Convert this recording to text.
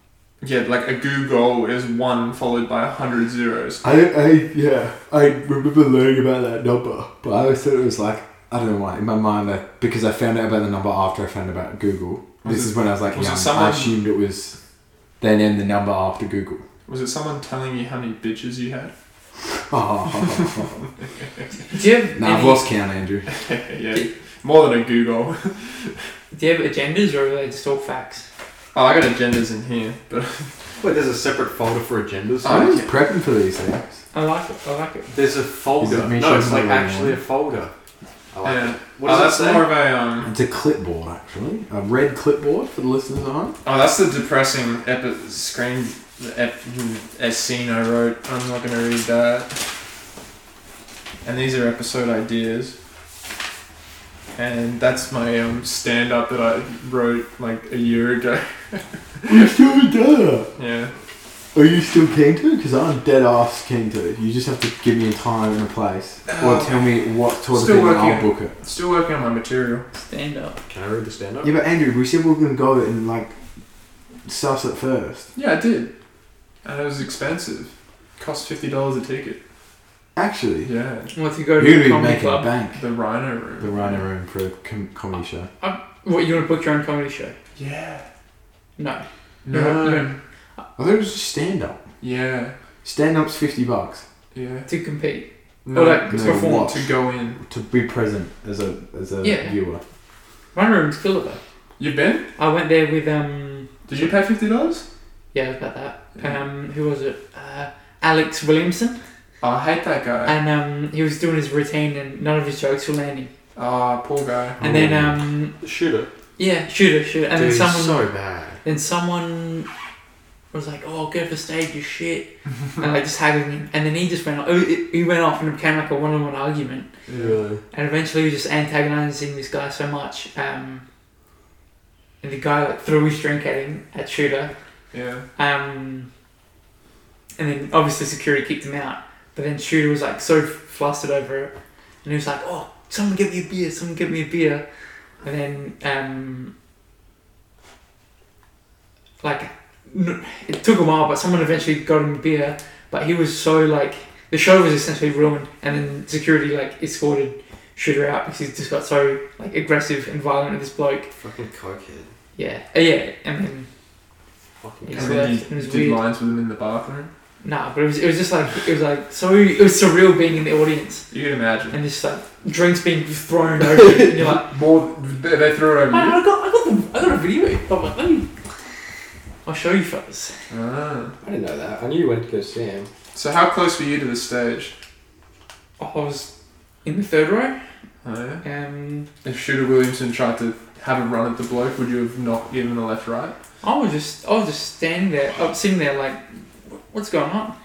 Yeah, like a Google is one followed by 100 zeros. I, I yeah. I remember learning about that number, but I always thought it was like I don't know why in my mind I, because I found out about the number after I found out about Google. Was this it- is when I was like was it young. someone- I assumed it was they named the number after Google. Was it someone telling you how many bitches you had? Oh, Do you have, nah, I've any, lost count, Andrew. yeah, more than a Google. do you have agendas or are they just all facts? Oh, I got agendas in here, but Wait, there's a separate folder for agendas. I was prepping for these things. I like it. I like it. There's a You folder. got me No, it's showing like my actually a one. folder. I like yeah. it. What oh, does that's that say? more of a um. It's a clipboard, actually, a red clipboard for the listeners at home. Oh, that's the depressing epi- screen the ep- hmm, a scene I wrote. I'm not going to read that. And these are episode ideas. And that's my um, stand up that I wrote like a year ago. We still haven't done it. Yeah. Are you still keen to? Because I'm dead ass keen to. You just have to give me a time and a place, or tell me what sort of Uh, Still thing, and working. I'll book it. Still working on my material. Stand up. Can I read the stand up? Yeah, but Andrew, we said we were gonna go and like suss it first. Yeah, I did. And it was expensive. Cost $50 a ticket. Actually, Yeah. Well, if you go you're to gonna the be comedy making club, bank. The Rhino Room. The Rhino Room for a com- comedy show. what you want to book your own comedy show? Yeah. No. No. No. I thought it was just stand up. Yeah. Stand up's fifty bucks Yeah. To compete. No. Or like no, perform. what? to go in. to be present as a as a Yeah. viewer. Run room's killer though. You've been? I went there with um Did you pay fifty dollars? Yeah, about Mm. that. Um, who was it? Uh, Alex Williamson, I hate that guy. and um, he was doing his routine, and none of his jokes were landing. Ah, poor guy. And then, um, The shooter. yeah, shooter, shooter, and Dude, then someone so bad. Then someone was like, "Oh, get off the stage, you shit!" and like just haggling him. And then he just went off. He went off and it became like a one-on-one argument. Really. And eventually, he was just antagonising this guy so much. Um, and the guy like threw his drink at him at shooter. Yeah. Um, and then obviously security kicked him out. But then shooter was like so flustered over it, and he was like, "Oh, someone give me a beer! Someone give me a beer!" And then um, like n- it took a while, but someone eventually got him a beer. But he was so like the show was essentially ruined, and then security like escorted shooter out because he just got so like aggressive and violent with this bloke. Fucking cokehead. Yeah, Uh, yeah, and then Fucking. Yeah. And He's then left, and you it's did weird. lines with him in the bathroom. Nah, but it was, it was just like it was like so it was surreal being in the audience You can imagine. and just like drinks being thrown over you and you're like, More, they they threw it "Man, over you. I got I got the, I got a video. here." I'm like, let me, I'll show you fellas. Ah. I didn't know that. I knew you went to go see him. So how close were you to the stage? Oh, I was in the third row. Oh, yeah. Um, If Shooter Williamson tried to have a run at the bloke, would you have not given a left right? I was just I was just standing there, I was sitting there like, what's going on?